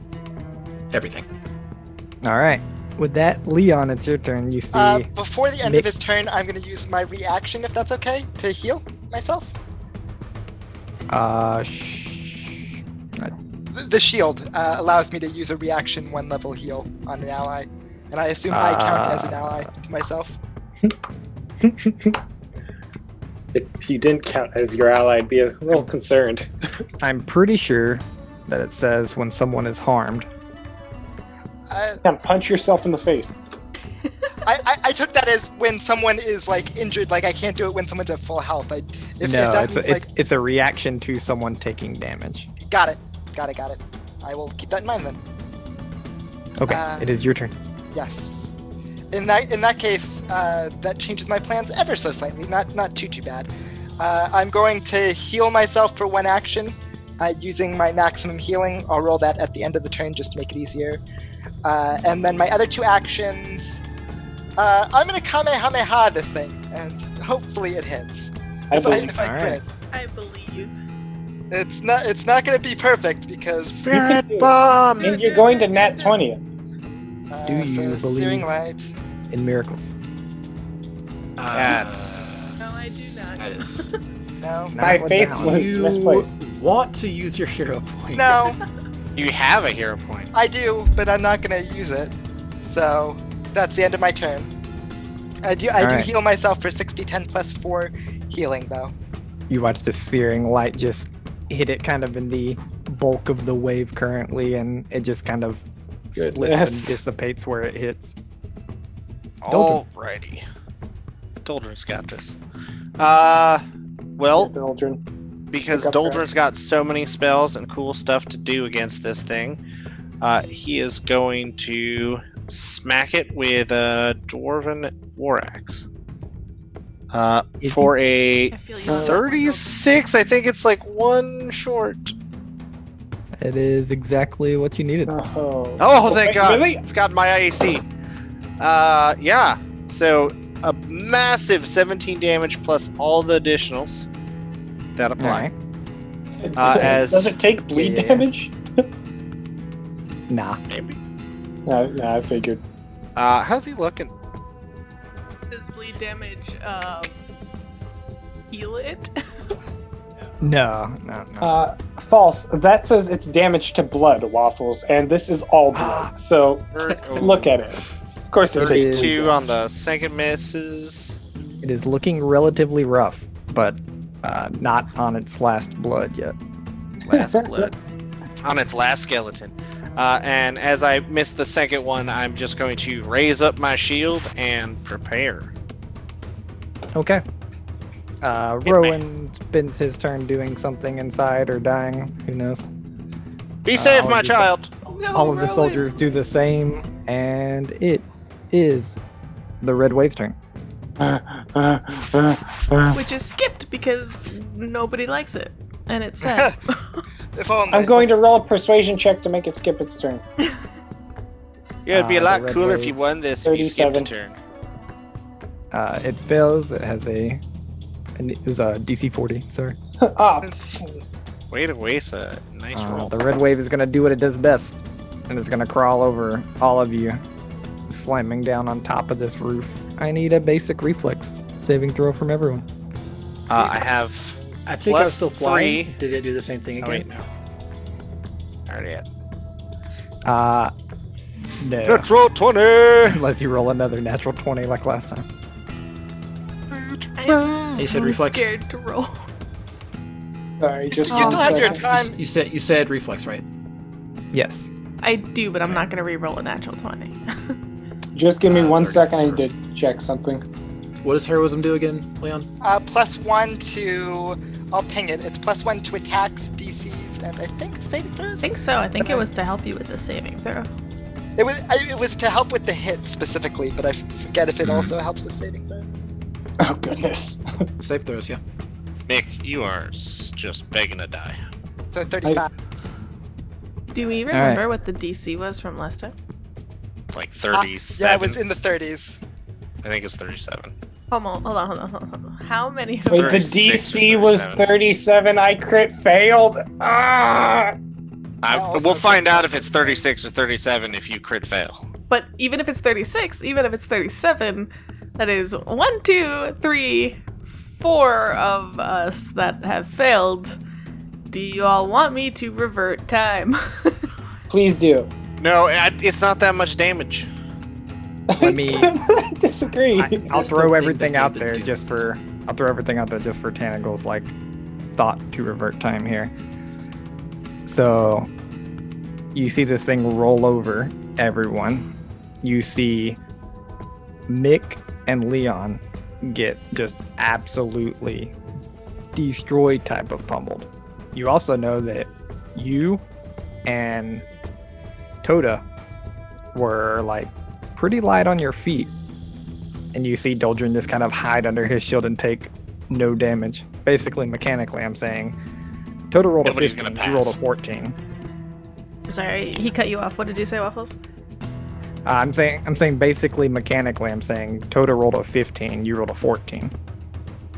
everything. All right, with that, Leon, it's your turn. You see, Uh, before the end Nick- of his turn, I'm going to use my reaction, if that's okay, to heal myself. uh, sh- Th- The shield uh, allows me to use a reaction one level heal on an ally, and I assume I count as an ally to myself. If you didn't count as your ally, I'd be a little concerned. I'm pretty sure that it says when someone is harmed. I, Come, punch yourself in the face. Uh, I, I, I took that as when someone is like injured, like I can't do it when someone's at full health. I, if, no, if that it's means, a, it's it's a reaction to someone taking damage. like, got it, got it, got it. I will keep that in mind then. Okay, Uh, it is your turn. Yes. In that in that case, uh, that changes my plans ever so slightly. Not not too too bad. Uh, I'm going to heal myself for one action, uh, using my maximum healing. I'll roll that at the end of the turn just to make it easier. Uh, and then my other two actions, uh, I'm gonna kamehameha this thing and hopefully it hits. I if I, believe. if I Alright. crit, I believe. it's not it's not going to be perfect because You can do Spirit it. bomb. And you're going to nat 20. uh, Do you so believe? searing light. in miracles. Uh, That's- No, I do not. That is. No, Not My what faith now. was you misplaced. want to use your hero point? no, You have a hero point. I do, but I'm not going to use it. So that's the end of my turn. I do I do Alright. heal myself for 60 10 plus 4 healing though. You watch the searing light just hit it kind of in the bulk of the wave currently, and it just kind of splits Goodness. and dissipates where it hits. Doldrum. Alrighty. Doldrin's got this. Uh, well, Doldrin. because Pick up Doldrin's got so many spells and cool stuff to do against this thing, uh, he is going to smack it with a Dwarven War Axe. Uh, Is for a I feel you. on that one, Bill. 36, I think it's like one short. It is exactly what you needed. Oh. Oh, thank wait, God. Really? It's got my IAC. Uh, yeah. So a massive 17 damage plus all the additionals that All apply. right. Uh, as- Does it take bleed Yeah, yeah, yeah. damage? Nah. Maybe. No, no, I figured. Uh, how's he looking? Does bleed damage um, heal it? No, no, no. Uh, false. That says it's damage to blood, Waffles, and this is all blood. So Thir- oh, look at it. Of course it takes bleed. Is- 32 on the second misses. it is looking relatively rough, but uh, not on its last blood yet. Last blood. on its last skeleton. Uh, and as I miss the second one, I'm just going to raise up my shield and prepare. Okay. Uh, Hit me. Rowan spends his turn doing something inside or dying. Who knows? Be Uh, safe, I'll my just- child. No, All of the Rowan. soldiers do the same, and it is the red wave's turn. Which is skipped because nobody likes it. And it's sad. If only. I'm going to roll a persuasion check to make it skip its turn. Yeah, it'd be a Uh, the lot red cooler if wave. you won this if you skipped a 37. turn. Uh, it fails. It has a. and It was a DC 40, sorry. Ah, Way to waste a nice Uh, roll. the red wave is going to do what it does best, and it's going to crawl over all of you, slamming down on top of this roof. I need a basic reflex saving throw from everyone. Uh, I have. I think I Plus was still flying. three. Did it do the same thing Oh, wait, again? no. Already had. Uh, no. Natural 20! Unless you roll another natural 20 like last time. I'm They said so reflex. scared to roll. sorry. Just You still one have your second. time. You said you said reflex, right? Yes. I do, but I'm not going to re-roll a natural 20. Just give me Uh, one second. I 34. need to check something. What does heroism do again, Leon? Uh, plus one to, I'll ping it. It's plus one to attacks, DCs, and I think saving I throws. think so. I think it was to help you with the saving throw. It was I, it was to help with the hit specifically, but I f- forget if it Hmm. also helps with saving throws. Oh goodness. Safe throws, yeah. Mick, you are s- just begging to die. So 35. Do we right. remember what the DC was from last time? It's like Ah, 37. yeah, it was in the 30s. I think it's 37. Hold on, hold on, hold on, hold on. How many? Wait, the 36 or DC was 37. 37. I crit failed. Ah! I, Oh, we'll so- find out if it's 36 or 37 if you crit fail. But even if it's 36, even if it's 37, that is one, two, three, four of us that have failed. Do you all want me to revert time? Please do. No, I, it's not that much damage. Let me. I disagree. I, I'll That's the throw thing everything that out they there do. just for I'll throw everything out there just for Tanagel's like thought to revert time here. So you see this thing roll over everyone. You see Mick and Leon get just absolutely destroyed type of pummeled. You also know that you and Toda were like pretty light on your feet and you see Doldrin just kind of hide under his shield and take no damage. Basically, mechanically, I'm saying. Total rolled Nobody's a gonna 15, you rolled a pass. 14. Sorry, he cut you off. What did you say, Waffles? Uh, I'm saying, I'm saying basically mechanically, I'm saying Toda rolled a 15, you rolled a 14.